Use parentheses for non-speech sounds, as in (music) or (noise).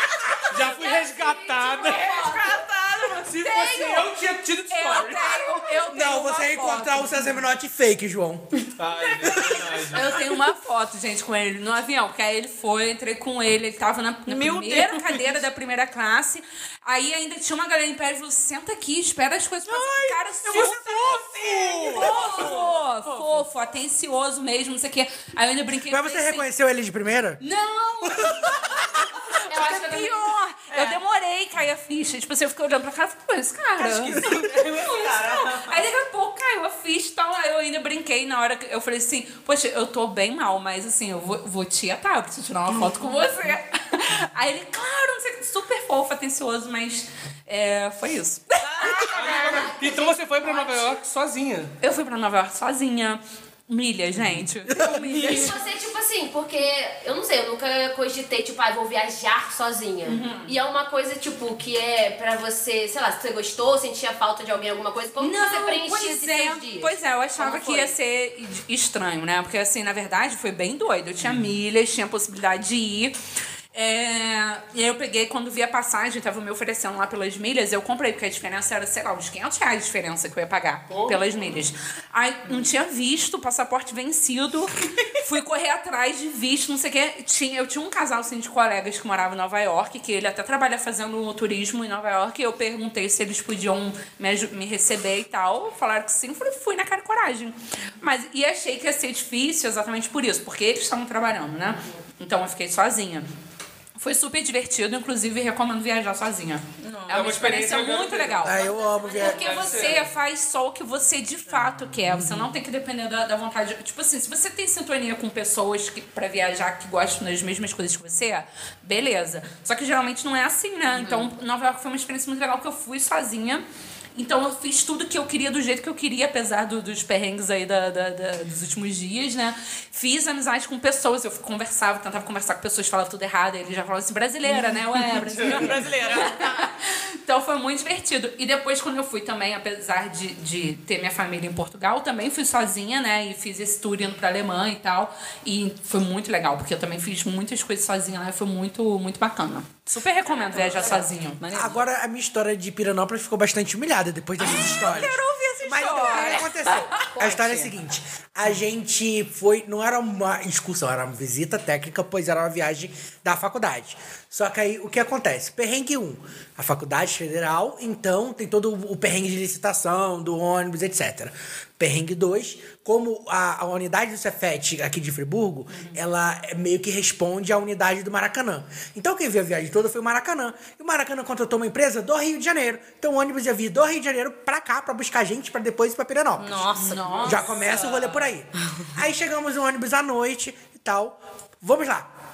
Já fui resgatada. Se fosse eu, tinha tido Eu story. tenho, eu tenho não, uma você ia foto. é encontrar o César Menotti fake, João. Ai, verdade. Eu tenho uma foto, gente, com ele no avião, que aí ele foi, eu entrei com ele, ele tava na, na primeira cadeira da primeira classe. Aí ainda tinha uma galera em pé e falou: senta aqui, espera as coisas passarem. Cara, super fofo, fofo, atencioso mesmo, não sei o quê. Aí eu ainda brinquei Mas falei você assim, reconheceu ele de primeira? Não! Eu acho que eu também- É. Pior! Eu demorei cair a ficha. Tipo assim, eu fiquei olhando pra cara e falei, pô, esse cara. (laughs) é Aí daqui a pouco caiu a ficha e tal. Aí eu ainda brinquei na hora que eu falei assim, poxa, eu tô bem mal, mas assim, eu vou, vou te atar, eu preciso tirar uma foto com você. (laughs) Aí ele, claro, não sei o que, super fofo, atencioso, mas é, foi isso. Então você foi pra Nova York sozinha. É Eu fui pra Nova York sozinha. Milha, (laughs) gente. E você, tipo assim, porque eu não sei, eu nunca cogitei, tipo, ah, vou viajar sozinha. Uhum. E é uma coisa, tipo, que é pra você, sei lá, se você gostou, sentia falta de alguém, alguma coisa, como que você preenchia esses pois é, seus dias? Pois é, eu achava Como que foi? ia ser i- estranho, né? Porque assim, na verdade, foi bem doido. Eu tinha Uhum. milhas, tinha possibilidade de ir. É, e aí eu peguei, quando vi a passagem, tava me oferecendo lá pelas milhas, eu comprei, porque a diferença era, sei lá, uns 500 reais a diferença que eu ia pagar pelas milhas. Aí não tinha visto, passaporte vencido, fui correr atrás de visto, não sei o que. Tinha, eu tinha um casal assim, de colegas que morava em Nova York, que ele até trabalha fazendo turismo em Nova York, e eu perguntei se eles podiam me, aju- me receber e tal. Falaram que sim, fui, fui na cara e coragem. Mas, e achei que ia ser difícil exatamente por isso, porque eles estavam trabalhando, né? Então eu fiquei sozinha. Foi super divertido, inclusive recomendo viajar sozinha. É uma, uma experiência experiência muito grande. legal. Ah, eu amo ver. Porque você faz só o que você de fato quer. Você não tem que depender da, da vontade. Tipo assim, se você tem sintonia com pessoas que, pra viajar que gostam das mesmas coisas que você, beleza. Só que geralmente não é assim, né? Então, Nova York foi uma experiência muito legal que eu fui sozinha. Então eu fiz tudo que eu queria do jeito que eu queria, apesar do- dos perrengues aí da- da- da- dos últimos dias, né? Fiz amizade com pessoas, eu conversava, tentava conversar com pessoas, falava tudo errado, aí eles já falavam assim, brasileira, né? Ué, brasileira. brasileira. (laughs) então foi muito divertido. E depois, quando eu fui também, apesar de, de ter minha família em Portugal, também fui sozinha, né? E fiz esse tour indo pra Alemanha e tal. E foi muito legal, porque eu também fiz muitas coisas sozinha lá e foi muito, muito bacana. É. Super recomendo viajar sozinho. Agora, a minha história de Piranópolis ficou bastante humilhada depois Ah, dessas histórias. quero ouvir essa Mas então, o que história. aconteceu? a história é a seguinte. A gente foi... Não era uma excursão, era uma visita técnica, pois era uma viagem da faculdade. Só que aí, o que acontece? Perrengue 1. A faculdade federal, então, tem todo o perrengue de licitação, do ônibus, etc. Perrengue 2, como a, a unidade do Cefet aqui de Friburgo, ela é meio que responde à unidade do Maracanã. Então quem viu a viagem toda foi o Maracanã. E o Maracanã contratou uma empresa do Rio de Janeiro. Então o ônibus ia vir do Rio de Janeiro pra cá, pra buscar gente, pra depois ir pra Piranópolis. Nossa, Nossa. Já começa o rolê por aí. aí chegamos no ônibus à noite e tal. Vamos lá.